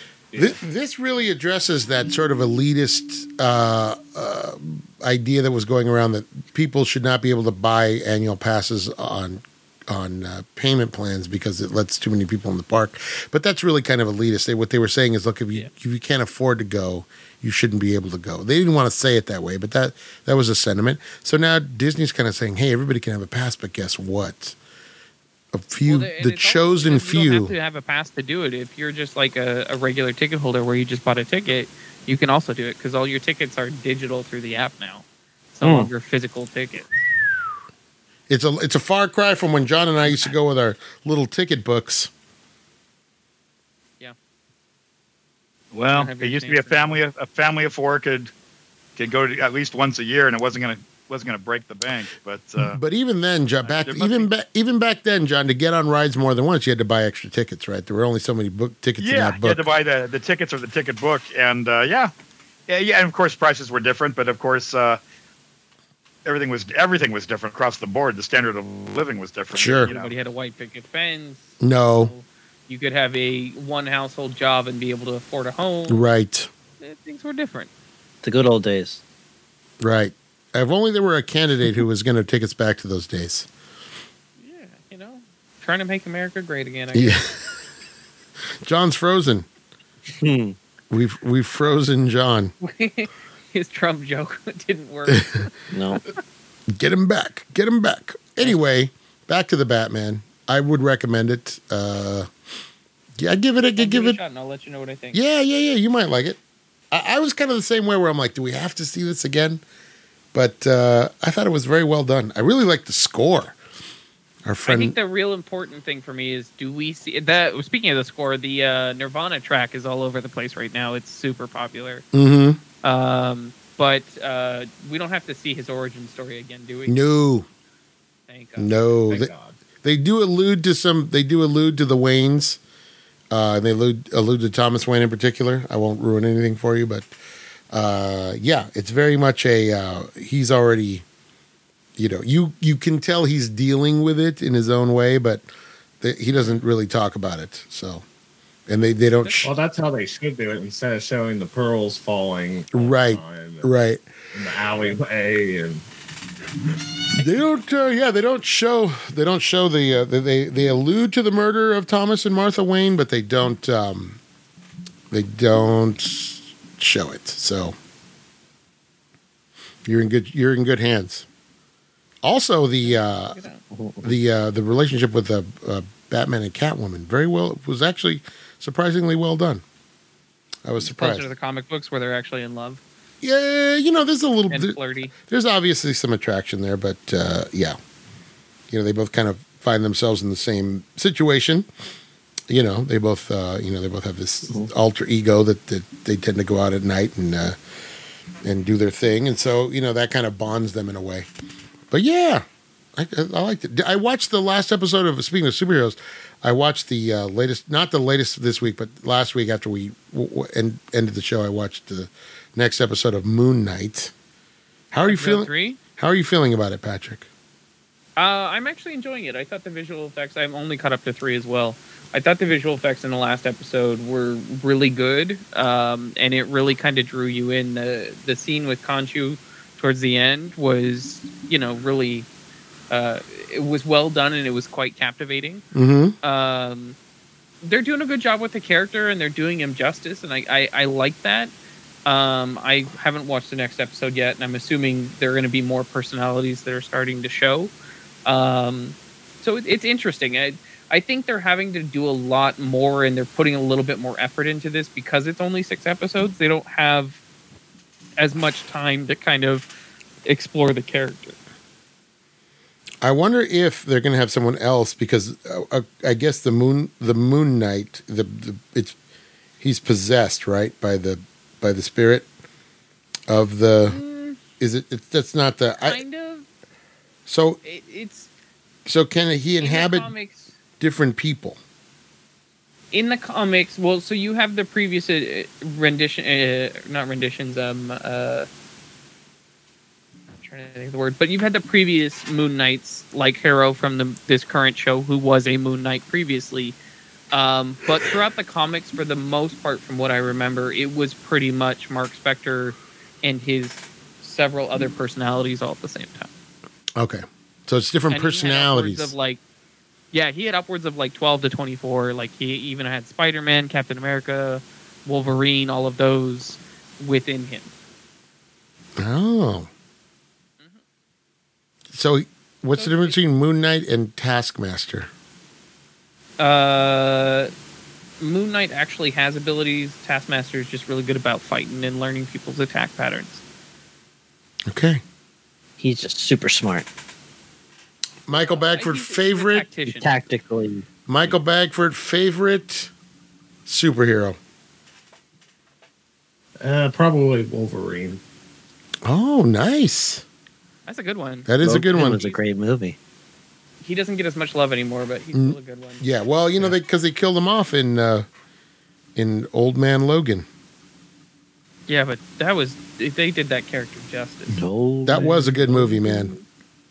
This, this really addresses that sort of elitist uh, uh, idea that was going around that people should not be able to buy annual passes on on uh, payment plans because it lets too many people in the park. But that's really kind of elitist. They, what they were saying is, look, if you Yeah. if you can't afford to go, you shouldn't be able to go. They didn't want to say it that way, but that that was a sentiment. So now Disney's kind of saying, hey, everybody can have a pass, but guess what? A few, Well, and the it's also chosen because You few. don't have to have a pass to do it. If you're just like a, a regular ticket holder where you just bought a ticket, you can also do it because all your tickets are digital through the app now. It's no Hmm. longer physical ticket. It's a it's a far cry from when John and I used to go with our little ticket books. Well, Have it your used to be a chances. family of a family of four could could go to at least once a year, and it wasn't gonna wasn't gonna break the bank. But uh, But even then, John, back there must even be- ba- even back then, John, to get on rides more than once, you had to buy extra tickets, right? There were only so many book tickets in yeah, that you book. had to buy the the tickets or the ticket book, and uh, yeah, yeah, yeah, and of course prices were different, but of course. Uh, Everything was everything was different across the board. The standard of living was different. Sure. you know. Everybody had a white picket fence. no, You could have a one household job and be able to afford a home. right, Eh, Things were different. The good old days. right. If only there were a candidate who was going to take us back to those days. Yeah, you know, trying to make America great again. I guess. Yeah. John's frozen. Hmm. We've we've frozen John. His Trump joke didn't work. No. Get him back. Get him back. Anyway, back to the Batman. I would recommend it. Uh, yeah, I give it. I I'll give a it. shot and I'll let you know what I think. Yeah, yeah, yeah. You might like it. I, I was kind of the same way where I'm like, do we have to see this again? But uh, I thought it was very well done. I really like the score. Our I friend, think the real important thing for me is do we see that? Speaking of the score, the uh, Nirvana track is all over the place right now. It's super popular. Mhm. Um, but uh, we don't have to see his origin story again, do we? no, Thank God. no, Thank they, God. they do allude to some. They do allude to the Waynes. Uh, and they allude, allude to Thomas Wayne in particular. I won't ruin anything for you, but uh, yeah, it's very much a. Uh, he's already, you know, you you can tell he's dealing with it in his own way, but th- he doesn't really talk about it. So, and they they don't. Sh- Well, that's how they should do it instead of showing the pearls falling. all the Right, time and Right. In the alleyway and They don't. Uh, yeah, they don't show. They don't show the. Uh, they- they they allude to the murder of Thomas and Martha Wayne, but they don't. Um, they don't show it. So you're in good. You're in good hands. Also, the uh, Check it out. the uh, the relationship with uh, uh, Batman and Catwoman very well was actually surprisingly well done. I was Closer to surprised. the comic books where they're actually in love Yeah, you know, there's a little. and there- flirty. there's obviously some attraction there, but uh, yeah, you know, they both kind of find themselves in the same situation. You know, they both, uh, you know, they both have this alter ego that, that they tend to go out at night and uh, and do their thing, and so you know that kind of bonds them in a way. But yeah, I, I liked it. I watched the last episode of speaking of superheroes. I watched the uh, latest, not the latest this week, but last week after we w- w- end, ended the show, I watched the next episode of Moon Knight. How are you Episode feeling? Three. How are you feeling about it, Patrick? Uh, I'm actually enjoying it. I thought the visual effects. I'm only caught up to three as well. I thought the visual effects in the last episode were really good, um, and it really kind of drew you in. the The scene with Kanchu towards the end was, you know, really uh, it was well done and it was quite captivating. Mm-hmm. Um, they're doing a good job with the character and they're doing him justice, and I I, I like that. Um, I haven't watched the next episode yet, and I'm assuming there are going to be more personalities that are starting to show. Um, so it, it's interesting. I, I think they're having to do a lot more, and they're putting a little bit more effort into this because it's only six episodes. They don't have as much time to kind of explore the character. I wonder if they're going to have someone else because uh, uh, I guess the moon, the Moon Knight, the, the it's Mm. he's possessed right by the by the spirit of the. Is it? it that's not the. I, kind of. so It, it's so can he in the inhabit comics. different people? In the comics, well, so you have the previous uh, rendition, uh, not renditions. Um, uh, I'm trying to think of the word, but you've had the previous Moon Knights, like Harrow from the this current show, who was a Moon Knight previously. Um, but throughout the comics, for the most part, from what I remember, it was pretty much Mark Spector and his several other personalities all at the same time. Okay, so it's different And he had upwards personalities. of like yeah he had upwards of like 12 to 24 like he even had spider-man captain america wolverine all of those within him oh. So what's the difference Mm-hmm. So it's- between Moon Knight and Taskmaster? uh moon knight actually has abilities taskmaster is just really good about fighting and learning people's attack patterns Okay, He's just super smart. Michael I Bagford think he's a favorite. tactician. Tactically, Michael Bagford favorite superhero. Uh, probably Wolverine. Oh, nice. that's a good one That is a good Logan one. Was a great movie. he doesn't get as much love anymore but he's Mm. still a good one Yeah, well, you know, because they, killed him off in uh, in Old Man Logan. yeah but that was they did that character justice No, Mm-hmm. That was a good movie, man.